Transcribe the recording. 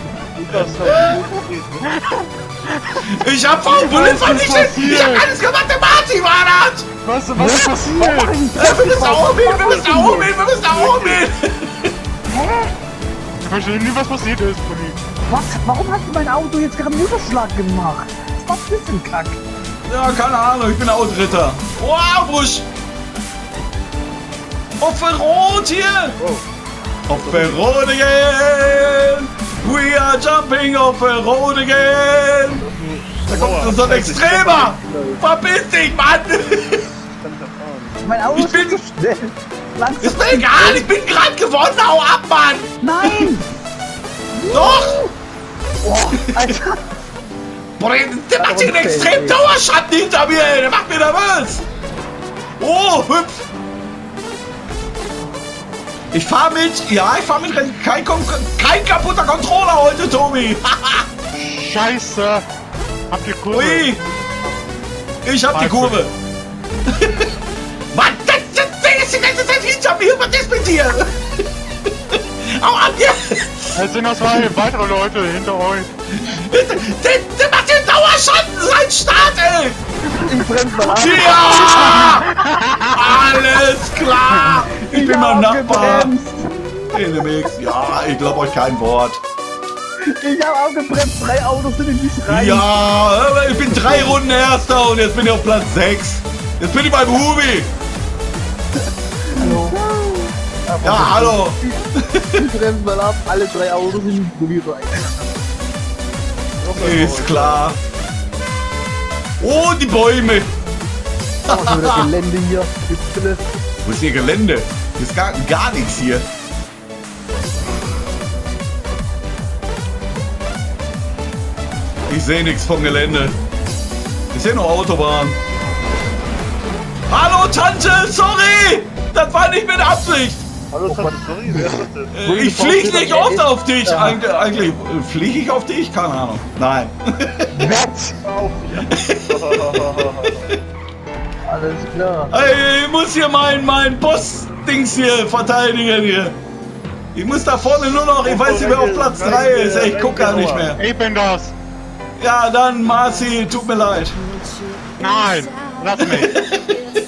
Ich hab Frau Bullet vernichtet! Ich hab alles gemacht, der Marti war das! was, was ist passiert? Wir müssen da oben hin, wir müssen da oben hin, wir müssen da oben hin! Ich verstehe nie, was passiert ist, Brülli. Was? Warum hast du mein Auto jetzt gerade einen Überschlag gemacht? Was ist denn Kack? Ja, keine Ahnung, ich bin Outritter. Wow, Busch! Auf Rot hier! Auf für Rot again! We are jumping auf für Rot again! Da kommt so ein Extremer! Verpiss dich, Mann! Mein Auto Ich ist bin- so schnell. Langsam. Ist mir egal, ich bin gerade gewonnen, hau ab, Mann! Nein! Doch! Boah, Alter. Boah, der macht hier einen extremen Dauerschatten hinter mir, ey! Der macht mir nervös! Oh, hüpf! Ich fahr mit, ja, ich fahr mit kein, kein kaputter Controller heute, Tobi! Scheiße. Habt ihr Kurve? Ui! Ich hab die Scheiße. Kurve! Mann, das, das Ding ist dir! Hau ab jetzt! Es sind noch zwei weitere Leute hinter euch. Der, macht den Dauerschatten, sein Start, ey! Ich bremse mal ab. Ja! Gebremst. Enemix, ja, ich glaub euch kein Wort. Ich habe auch gebremst. Drei Autos sind in mich rein. Ja, ich bin drei Runden Erster und jetzt bin ich auf Platz 6. Jetzt bin ich beim Hubi. Hallo. Ja, hallo. Ich bremse mal ab. Alle drei Autos sind in mich rein. Ist klar. Oh, die Bäume. Oh, schon wieder Gelände hier. Wo ist hier Gelände? Ist gar, gar nichts hier. Ich sehe nichts vom Gelände. Ich sehe nur Autobahn. Hallo Tante, sorry! Das war nicht mit Absicht. Hallo, Tante, sorry, wer ist das denn? Äh, Ich fliege nicht oft auf dich. Eig eigentlich äh, fliege ich auf dich? Keine Ahnung. Nein. Alles klar. Ey, ich muss hier mein, mein Boss-Dings hier verteidigen hier. Ich muss da vorne nur noch, ich weiß nicht wer auf Platz 3 ist. Ey, ich guck gar nicht mehr. Ich bin das. Ja, dann Marci, tut mir leid. Nein, lass mich.